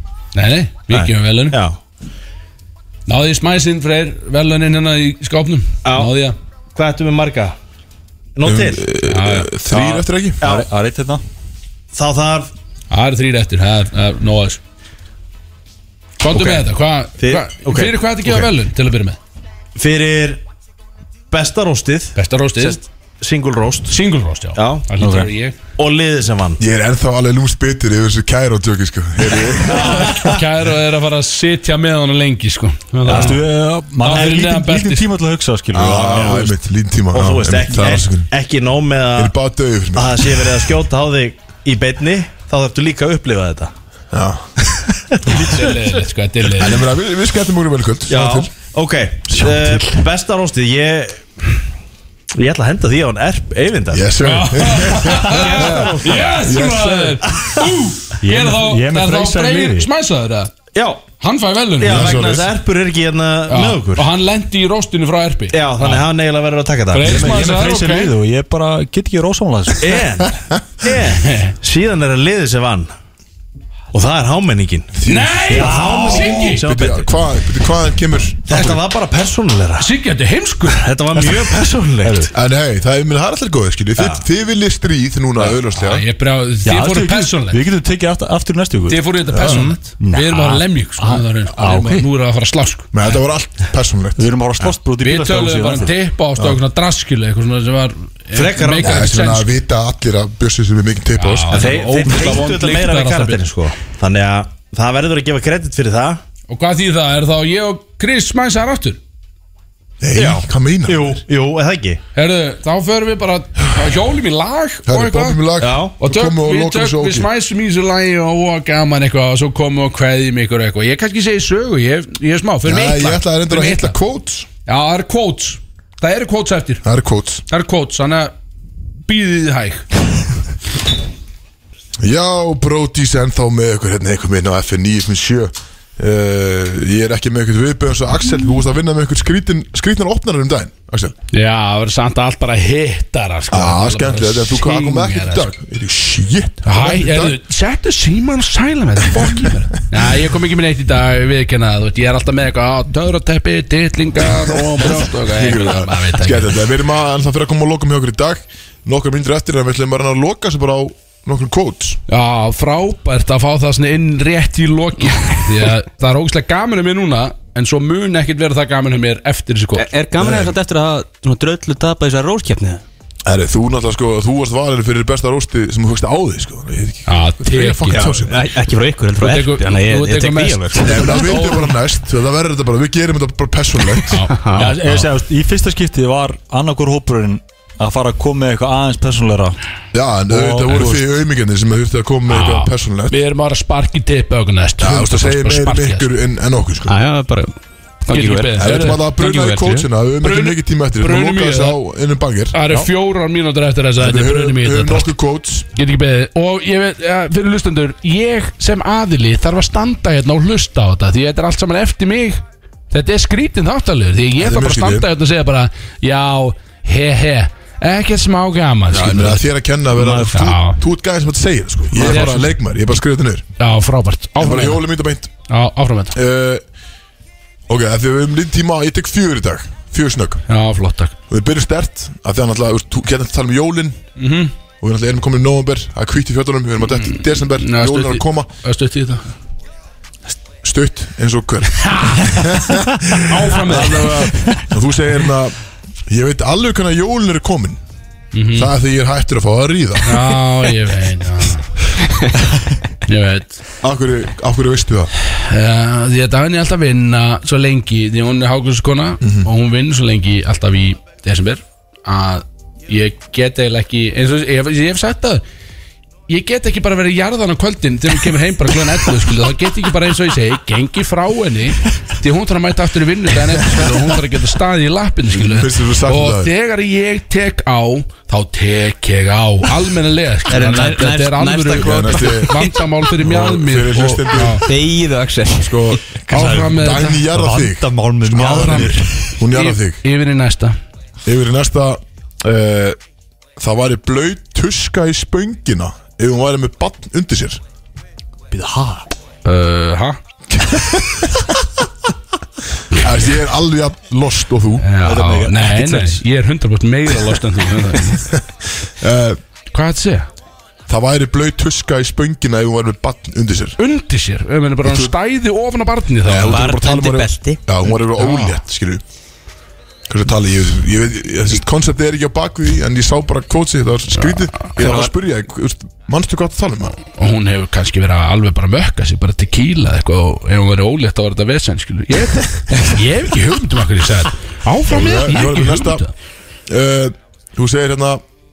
Nei, nei, við Nei. gefum velun Já Náði í smæsinn freyr velunin hérna í skápnum Já. Náði ég Hvað ættum við marga? Um, Nótt til eh, Þrýr eftir ekki Það er eitt hérna Þá þarf Það eru þrýr eftir, það er- það er nóg aðeins Komdu með þetta, hvað Þið- hva, ok. Fyrir hvað þetta gefa Ok. velun til að byrja með fyrir besta róstið Besta róstið, Single róst single roast já Já, Það lítur ok. að vera ég Og liðið sem vann Ég er ennþá alveg lúmst bitur yfir þessu kæra djóki sko Heyrðu, Kæra er að fara að sitja með honum lengi sko Þú Það veist, við- mann Já, hefur fyrir neðan eh, lítinn- lítinn beltis. tíma til að hugsa skilur við. Já, einmitt, lítinn tíma Og já, þú veist einmitt, ekki, Það er ekki, ásökun ekki nóg með Ég að er bara döðu fyrir að mig það sé verið að skjóta á þig í beinni Þá þarftu líka að upplifa þetta Já. er leðilegt sko, þetta er En leðilegt ég meina, við- við skemmtum úr í velkvöld ok uh, Besta róstið, ég Ég ætla að henda því á hann erp Eyvindar Yes sir Yes maður Ég Er er þá, með- ég er með er þá freysa í Freyr liði smæsaður að Já, Hann fæ velun já svoleiðis. vegna þess að erpur er ekki hérna með okkur Og hann lendi í róstinu frá Erpi Já, þannig að hann eiginlega verður að taka það Freyr Ég er með freysa í smæsaður, liði og ég bara get ekki rósamlega þessu En, en Síðan er að liðið sem vann Og það er hámenningin ok Nei, Siggi Sem var Bíddu, betri. Hvað, bíddu, hvaðan kemur Þetta var bara persónulegra Siggi, þetta er heimskur Þetta var mjög persónulegt En hei, það er, ég meina, það er allir góðið skilju Þið, þið viljið stríð núna auðljóslega Ég brá, Já, þið fóru við- persónlegt Við getum tekið aftur, aftur næstu ykkur Þið fóru í þetta persónlegt Nei. Við erum að lemja ykkur, sko, það er eins, Ah, við erum að- ok. Nú er það að fara að slá sko Men þetta var allt persónlegt Við erum að fara að slást brúti Við töluðum bara um tippa ástu á eitthvað draskilu Eitthvað svona sem var Frekar á- make Það any er svona sense, að vita allir að bjössi sem er mikið tipp á oss Já. Þeir Ógeðslega þeir tengdu vond þetta lykt meira var við alltaf karakterin sko Þannig að það verður að gefa kredit fyrir það sko. Og hvað þýð það, er þá ég og Chris smæsaður aftur Nei, hvað meina? Jú, jú, eða ekki Herðu, þá förum við bara á hjólum í lag og Herru, eitthvað bombum í lag, Og svo tök, komum við og við, lokum tök, þessu við ógeð. smæsum í þessu lagi og og gaman eitthvað og svo komum við og kveðjum ykkur eitthvað Ég kannski segi sögu, ég, ég er smá, fyrir Já, mig ég ætla að reynda að hitla quotes Já, það eru quotes, það eru quotes eftir Það eru quotes Það eru quotes, þannig að býðið þið hæg Já, Brodís ennþá með ykkur hérna einhver minn á FN 957 uh, Ég er ekki með ykkur viðbjöðum svo Axel, þú veist að vinna með ykkur skrítin, skrítnar opnarar um daginn Axel, Já, það verður samt allt bara hittara sko. aða skemmtilega þetta er þú hvað að koma ekki Syngara, í dag Er þið shit Hæ, erðu, settu síman og sæla með þetta Fokk í mér Já, ég kom ekki minn eitt í dag, ég veit ekki hana Þú veit, ég er alltaf með eitthvað Töðrateppi, dittlingar og brjóst og eitthvað maður veit ekki. Skemmtilega, við erum að ennþá fyrir að koma og lokum hjá okkur í dag Nokkar myndir eftir en við ætlum bara að loka þessu bara á nokkrum quotes Já, frábært að fá það svona inn rétt í loki Því að það er ógæslega gaman um mér núna En svo mun ekkert vera það gaman um mér eftir þessi Er, kótt er gaman Eh. eða þetta eftir að hafa svona dröllu tapa þessar róskjæfni Herri, þú náttúrulega sko, þú varst valin fyrir besta rósti sem þú fyrst á því sko Ég veit ekki Já, Ég er fucking tekið tjósin Ekki frá ykkur, heldur frá Þú erfi tekur- Þannig að þú ég, ég tekur tek mest. því alveg sko. Nei, það vildi bara næst, það verður þetta bara, við gerum þetta bara persónlegt Já, ég segi, þú veist, í fyrsta skipti var annarkur hópurinn að fara að koma með eitthvað aðeins persónulegra Já, en en auðvitað þú voru því auðmyggjandi sem þurfti að koma með eitthvað persónlegt Við erum bara að sparki tippa okkur næst Já, þú veist að segja 100% meira um sparki þessu. ykkur en, en okkur sko Já, já, bara Get ekki Gangi vel beðið. Það er bara að bruna í Gangi vel, kótsina, við höfum ekki Brunum- mikið tíma eftir Við höfum brunum lokað í þessu á innum bangir Það eru fjórar mínútur eftir þess að Við þetta er brunum höfum í höfum þetta nokkuð kóts Get ekki beðið Og ég veit, ja, fyrir hlustendur Ég sem aðili þarf að standa hérna og hlusta á þetta Því þetta er allt saman eftir mig Þetta er skrítin þáttalegur Því ég Þetta er þarf bara mjög skrýtið. að standa hérna og segja bara Já, he he Ekkert smá gaman Já, skilur en það við. er þér að kenna að vera Maður- Þú Já. þú ert gæðin sem þetta segir, sko Ég er Maður er bara svo- leikmær, ég er bara að skrifa þetta niður Já, frábært Ég er Áfram bara hérna. hjólið mitt og beint Já, áfram þetta Eh, Ok, af því að við höfum lítið tíma, ég tek fjör í dag Fjör snögg Já, flott takk Og við byrjum stert, af því að náttúrulega, þú veist, þú getur að tala um jólin Og við náttúrulega erum komin í november, það er kvítt í fjöldunum, við erum að detta í desember, Nei, jólin er stutt að í- koma Það stutt í þetta stutt eins og hver Áfram með þetta og þú segir hérna ég veit alveg hvernig að jólun eru komin Mhm. það er því ég er hættur að fá að ríða Já, ég veit já. Ég veit Akkur, akkur veistu það? uh, Því að Dagni er alltaf að vinna svo lengi Því að hún er hákurskona Mhm. Og hún vinnur svo lengi alltaf í desember Að ég get eiginlega ekki Eins og ég, ég hef sagt það Ég get ekki bara verið jarðan á kvöldin Þegar hún kemur heim bara kljóðan 11 skilur Það get ég ekki bara eins og ég segi Gengi frá henni Því hún þarf að mæta aftur í vinnu daginn eftir skilur Og hún þarf að geta staðið í lappinu skilur Fyrst þú sagt Og það. þegar ég tek á Þá tek ég á Almennilega skilur Herri, næ- Þetta er næst- næsta alvöru kvöld. vandamál fyrir mjadmir Fyrir hlustendur. Degiðu Axel Sko, áfram með Dagný jarða þig Sko, Vandamál með mjálnir Hún jarða þig þetta yfir í næsta Yfir í næsta uh, Það væri blaut tuska í spöngina Ef hún væri með bann undir sér Býða, ha? uh, ha? Það er ég er alveg að lost og þú Já, mega- nei, ekki nei, sens. ég er 100% meira lost en þú uh, Hvað er þetta að segja? Það væri blaut tuska í spöngina Ef hún væri með bann undir sér Undir sér, ef henni bara hann stæði ofan á barni Já, þá þú Já, ert bara að tala um undir að- belti. Já, hún var yfir ólétt, skilju Hversu tali, ég, ég veit, ég, þessi koncept er ekki á baku því En ég sá bara kótsið, þetta var skrítið Ég var að spyrja, þig, þú veist, manstu hvað það tala um það? og hún hefur kannski verið að alveg bara mökka sig bara tequila eða eitthvað og ef hún verið ólétt þá var þetta vesen skilu ég, veit það. ég hef ekki hugmynd um okkur ég sagði þetta. áfram með þetta, Ég var ég hef til ekki hugmynd næsta um það. Eh, Þú segir hérna